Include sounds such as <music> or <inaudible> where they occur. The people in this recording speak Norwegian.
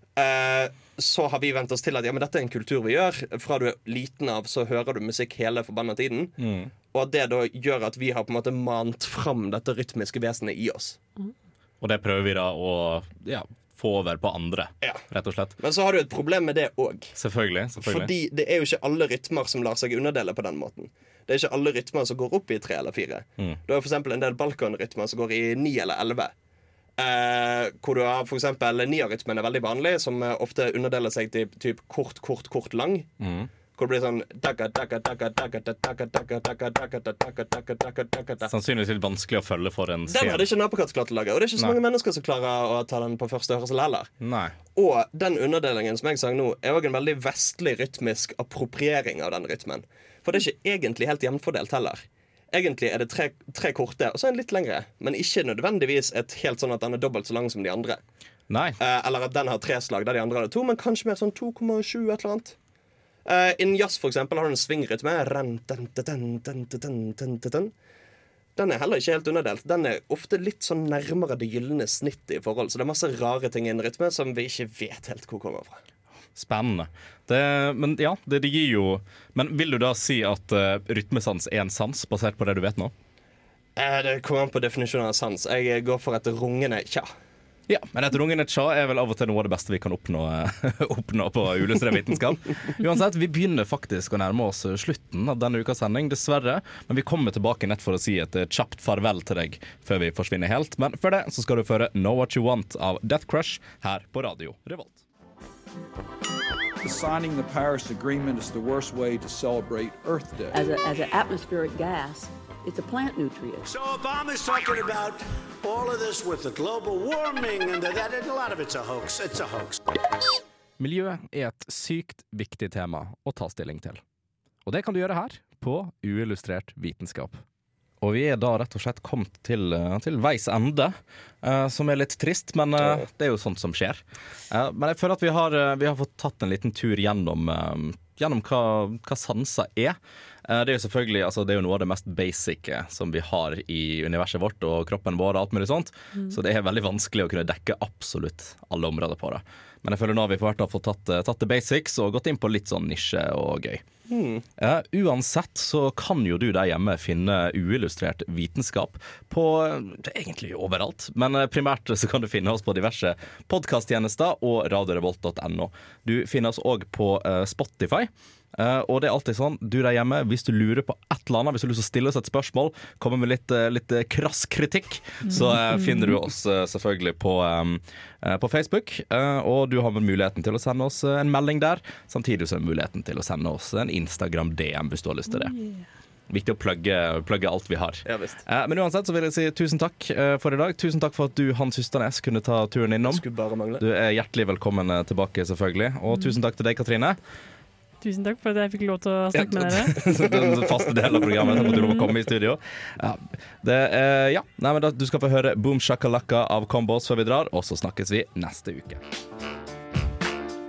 uh, <laughs> så har vi vent oss til at ja, men dette er en kultur vi gjør. Fra du er liten av, så hører du musikk hele forbanna tiden. Mm. Og at det da gjør at vi har på en måte mant fram dette rytmiske vesenet i oss. Og det prøver vi da å ja, få over på andre, Ja. rett og slett. Men så har du et problem med det òg. Selvfølgelig. selvfølgelig. Fordi det er jo ikke alle rytmer som lar seg underdele på den måten. Det er ikke alle rytmer som går opp i tre eller fire. Mm. Du har eksempel en del balkanrytmer som går i ni eller elleve. Eh, hvor du har for eksempel niarytmen er veldig vanlig, som eh, ofte underdeler seg til typ kort, kort, kort, lang. Mm. Hvor det blir sånn Sannsynligvis litt vanskelig å følge for en seer. Den hadde ikke Napakat klart. Og det er ikke så mange mennesker som klarer å ta den på første hørsel heller. Nei. Og den underdelingen som jeg sang nå, er òg en veldig vestlig rytmisk appropriering av den rytmen. For det er ikke egentlig helt jevnfordelt heller. Egentlig er det tre, tre korte og så en litt lengre, men ikke nødvendigvis et helt sånn at den er dobbelt så lang som de andre. Nei. Eh, eller at den har tre slag der de andre hadde to, men kanskje mer sånn 2,7 et eller annet. Eh, uh, innen jazz for eksempel, har du en svingrytme. Den er heller ikke helt underdelt. Den er ofte litt sånn nærmere det gylne snittet i forhold. Så det er masse rare ting i en rytme som vi ikke vet helt hvor kommer fra. Spennende. Det, men ja, det gir jo Men vil du da si at uh, rytmesans er en sans, basert på det du vet nå? Uh, det kommer an på definisjonen av sans. Jeg går for et rungende tja. Ja, men et rungende tja er vel av og til noe av det beste vi kan oppnå, <laughs> oppnå på Uillustrert vitenskap. Uansett, vi begynner faktisk å nærme oss slutten av denne ukas sending, dessverre. Men vi kommer tilbake nett for å si et kjapt farvel til deg før vi forsvinner helt. Men før det så skal du føre Know What You Want av Death Crush her på Radio Revolt. Signing the Paris Agreement is the worst way to celebrate Earth Day. As, a, as an atmospheric gas, it's a plant nutrient. So Obama's talking about all of this with the global warming and that, and a lot of it's a hoax. It's a hoax. Miljø er et sykt viktig tema å ta stilling til. Og det kan du gjøre her, på Uillustrert vitenskap. Og vi er da rett og slett kommet til, eh, til veis ende, uh, som er litt trist, men uh, det er jo sånt som skjer. Uh, men jeg føler at vi har, vi har, fått tatt en liten tur gjennom, gjennom hva, hva sanser er. Det er jo selvfølgelig altså, det er jo noe av det mest basic som vi har i universet vårt og kroppen vår. og alt mulig sånt, mm. Så det er veldig vanskelig å kunne dekke absolutt alle områder på det. Men jeg føler nå har vi på hvert fall fått tatt, tatt the basics og gått inn på litt sånn nisje og gøy. Mm. Uh, uansett så kan jo du der hjemme finne uillustrert vitenskap på uh, egentlig overalt. Men uh, primært så kan du finne oss på diverse podkasttjenester og radiorevolt.no. Du finner oss òg på Spotify. Uh, og det er alltid sånn, du der hjemme, hvis du lurer på et eller annet, hvis du har lyst til å stille oss et spørsmål, komme med litt, uh, litt uh, krass kritikk, så finner du oss selvfølgelig på, um, på Facebook. og du har med muligheten til å sende oss en melding der, samtidig som muligheten til å sende oss en Instagram-DM hvis du har lyst til det. Viktig å plugge, plugge alt vi har. Ja, eh, men uansett så vil jeg si tusen takk eh, for i dag. Tusen takk for at du, Hans Hystanes, kunne ta turen innom. Du er hjertelig velkommen tilbake, selvfølgelig. Og mm. tusen takk til deg, Katrine. Tusen takk for at jeg fikk lov til å snakke med dere. <laughs> Den faste delen av programmet. Så måtte du komme i studio. Ja, det, eh, ja. Nei, da, du skal få høre Boom Shakalaka av Combos før vi drar, og så snakkes vi neste uke.